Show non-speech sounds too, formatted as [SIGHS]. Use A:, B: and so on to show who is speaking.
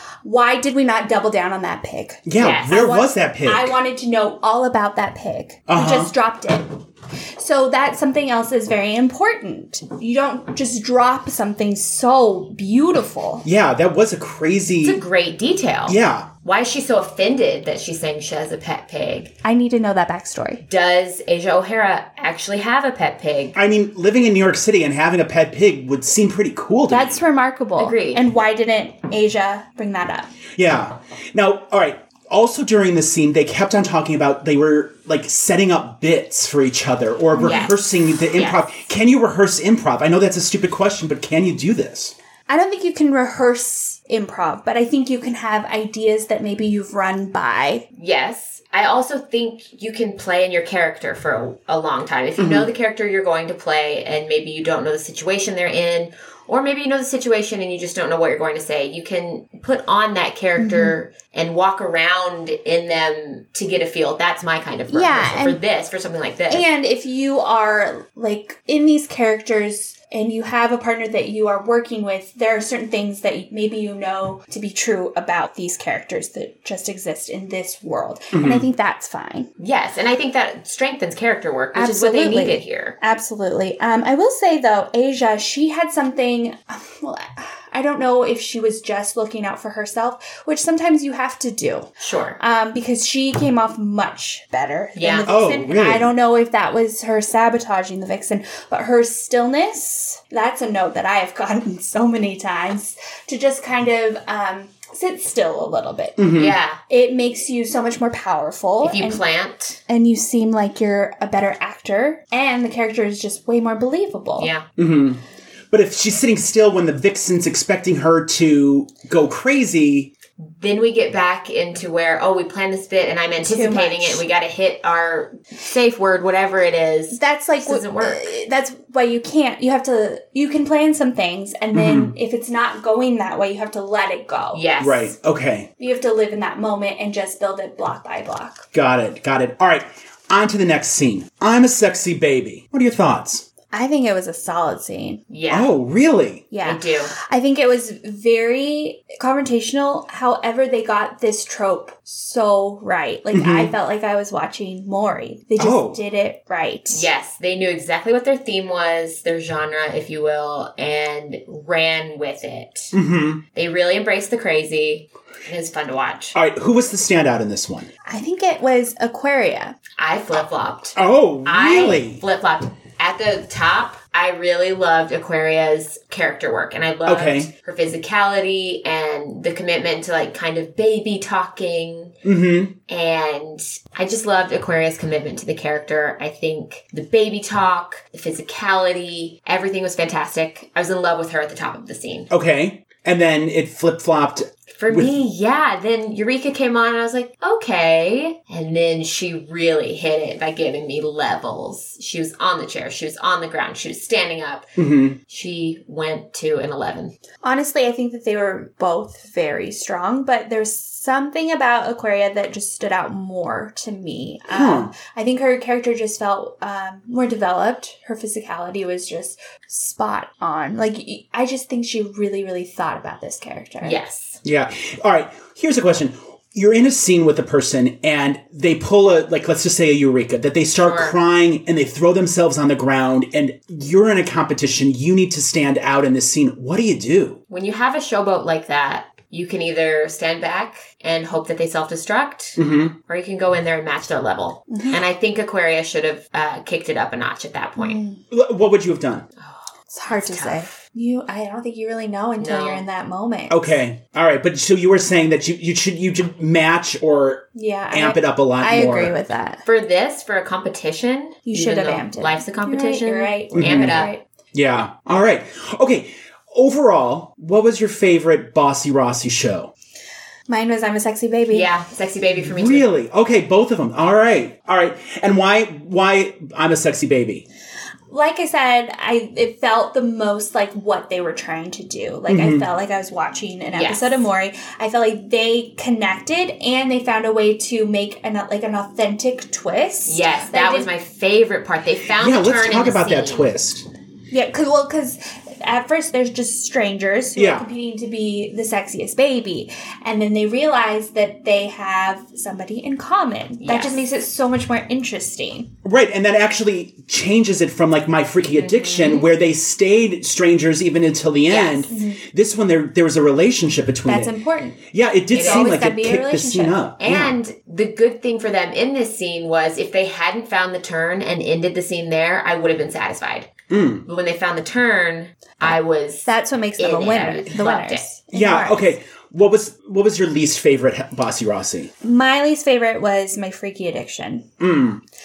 A: Why did we not double down on that pig?
B: Yeah.
C: Yes.
B: Where
C: I
A: want-
B: was that pig?
A: I wanted to know all about that pig.
B: Uh-huh.
A: You just dropped it. So that's something else is very important. You don't just drop something so beautiful.
B: yeah, that was a crazy.
C: It's a great detail.
B: yeah.
C: Why is she so offended that she's saying she has a pet pig?
A: I need to know that backstory.
C: Does Asia O'Hara actually have a pet pig?
B: I mean, living in New York City and having a pet pig would seem pretty cool to me.
A: That's remarkable.
C: Agreed.
A: And why didn't Asia bring that up?
B: Yeah. Now, all right. Also during this scene, they kept on talking about they were like setting up bits for each other or rehearsing the improv. Can you rehearse improv? I know that's a stupid question, but can you do this?
A: I don't think you can rehearse improv, but I think you can have ideas that maybe you've run by.
C: Yes. I also think you can play in your character for a, a long time. If you know
A: Mm-hmm.
C: the character you're going to play and maybe you don't know the situation they're in, or maybe you know the situation and you just don't know what you're going to say, you can put on that character
A: Mm-hmm.
C: and walk around in them to get a feel. That's my kind of
A: Yeah,
C: rehearsal for
A: and-
C: this, for something like this.
A: And if you are like in these characters and you have a partner that you are working with, there are certain things that maybe you know to be true about these characters that just exist in this world. And I think that's fine.
C: yes. And I think that strengthens character work, which is what
A: Absolutely.
C: they needed here.
A: Absolutely. Um, I will say though, Asia, she had something. [SIGHS] Well, I don't know if she was just looking out for herself, which sometimes you have to do.
C: Sure.
A: Um, because she came off much better
C: Yeah.
A: than the
B: Oh,
A: vixen. And
B: really?
A: I don't know if that was her sabotaging the vixen, but her stillness, that's a note that I have [LAUGHS] gotten so many times to just kind of um, sit still a little bit.
B: Mm.
C: Yeah.
A: It makes you so much more powerful.
C: If you
A: mm-hmm. and-
C: plant,
A: and you seem like you're a better actor and the character is just way more believable.
C: yeah.
B: But if she's sitting still when the vixen's expecting her to go crazy,
C: then we get back into where oh we plan this bit and i'm anticipating
A: much.
C: it we got to hit our safe word whatever it is
A: That's like
C: Just doesn't work.
A: uh, that's why you can't you have to you can plan some things and then
B: Mm-hmm.
A: if it's not going that way you have to let it go.
C: yes
B: right? Okay,
A: You have to live in that moment and just build it block by block.
B: got it, got it. All right, on to the next scene. I'm a sexy baby. What are your thoughts?
A: I think it was a solid scene.
C: Yeah.
B: Oh, really?
A: Yeah.
C: I do.
A: I think it was very confrontational. However, they got this trope so right. Like I felt like I was watching Maury. They just
B: Oh.
A: did it right.
C: Yes, they knew exactly what their theme was, their genre, if you will, and ran with it.
B: Mm-hmm.
C: They really embraced the crazy. It was fun to watch.
B: All right, who was the standout in this one?
A: I think it was Aquaria.
C: I flip flopped.
B: Oh,
C: I
B: really?
C: flip flopped. At the top, I really loved Aquaria's character work and I loved
B: Okay.
C: her physicality and the commitment to like kind of baby talking.
B: mm-hmm.
C: And I just loved Aquaria's commitment to the character. I think the baby talk, the physicality, everything was fantastic. I was in love with her at the top of the scene.
B: Okay. And then it flip flopped.
C: For me, yeah. Then Eureka came on and I was like, okay. And then she really hit it by giving me levels. She was on the chair, she was on the ground, she was standing up.
B: Mm-hmm.
C: She went to an 11.
A: Honestly, I think that they were both very strong, but there's something about Aquaria that just stood out more to me. Um, I think her character just felt um, more developed. Her physicality was just spot on. Like y- I just think she really, really thought about this character.
C: Yes.
B: Yeah. All right. Here's a question. You're in a scene with a person and they pull a, like, let's just say a eureka, that they start
C: Sure.
B: crying and they throw themselves on the ground and you're in a competition. You need to stand out in this scene. What do you do?
C: When you have a showboat like that, you can either stand back and hope that they self destruct,
B: Mm-hmm.
C: or you can go in there and match their level.
A: Mm-hmm.
C: And I think Aquarius should have uh, kicked it up a notch at that point.
B: What would you have done?
A: Mm, It's hard to say. You, I don't think you really know until
C: No.
A: you're in that moment.
B: Okay. All right. But so you were saying that you, you should you should match or
A: Yeah,
B: amp
A: I,
B: it up a lot
A: I
B: more.
A: agree with that.
C: For this, for a competition,
A: You
C: even
A: should have
C: though
A: amped it.
C: Life's a
A: You're right,
C: competition.
A: you're right.
C: Amp it
A: You're
C: up.
A: right.
B: Yeah. All right. Okay. Overall, what was your favorite Bossy Rossi show?
A: Mine was I'm a sexy baby.
C: Yeah, sexy baby for me too.
B: Really? Okay, both of them. All right. All right. And why why I'm a sexy baby?
A: Like I said, I it felt the most like what they were trying to do. Like
B: Mm-hmm.
A: I felt like I was watching an
C: Yes.
A: episode of Maury. I felt like they connected and they found a way to make an like an authentic twist.
C: Yes, that was
A: didn't-
C: my favorite part. They found
B: yeah,
C: the turn
B: let's
C: in
B: talk
C: the
B: about that
C: scene.
B: twist.
A: Yeah, cause well, cause at first there's just strangers who
B: Yeah.
A: are competing to be the sexiest baby, and then they realize that they have somebody in common. That
C: Yes.
A: just makes it so much more interesting.
B: Right, and that actually changes it from like my freaky
A: Mm-hmm.
B: addiction where they stayed strangers even until the end. This one there there was a relationship between
A: Mm-hmm. That's
B: it.
A: important.
B: yeah, it did
C: It's
B: seem
A: always
B: like
A: gotta
B: it
A: be a
B: kicked the scene
A: relationship.
B: up. Yeah.
C: And the good thing for them in this scene was if they hadn't found the turn and ended the scene there, I would have been satisfied.
B: Mm.
C: But when they found the turn, I was
A: That's what makes them a
C: It
A: winner.
C: is.
A: The
C: Loved
A: winners.
B: Yeah,
A: Winners.
B: okay. What was what was your least favorite Bossy Rossi?
A: Miley's favorite was my freaky addiction.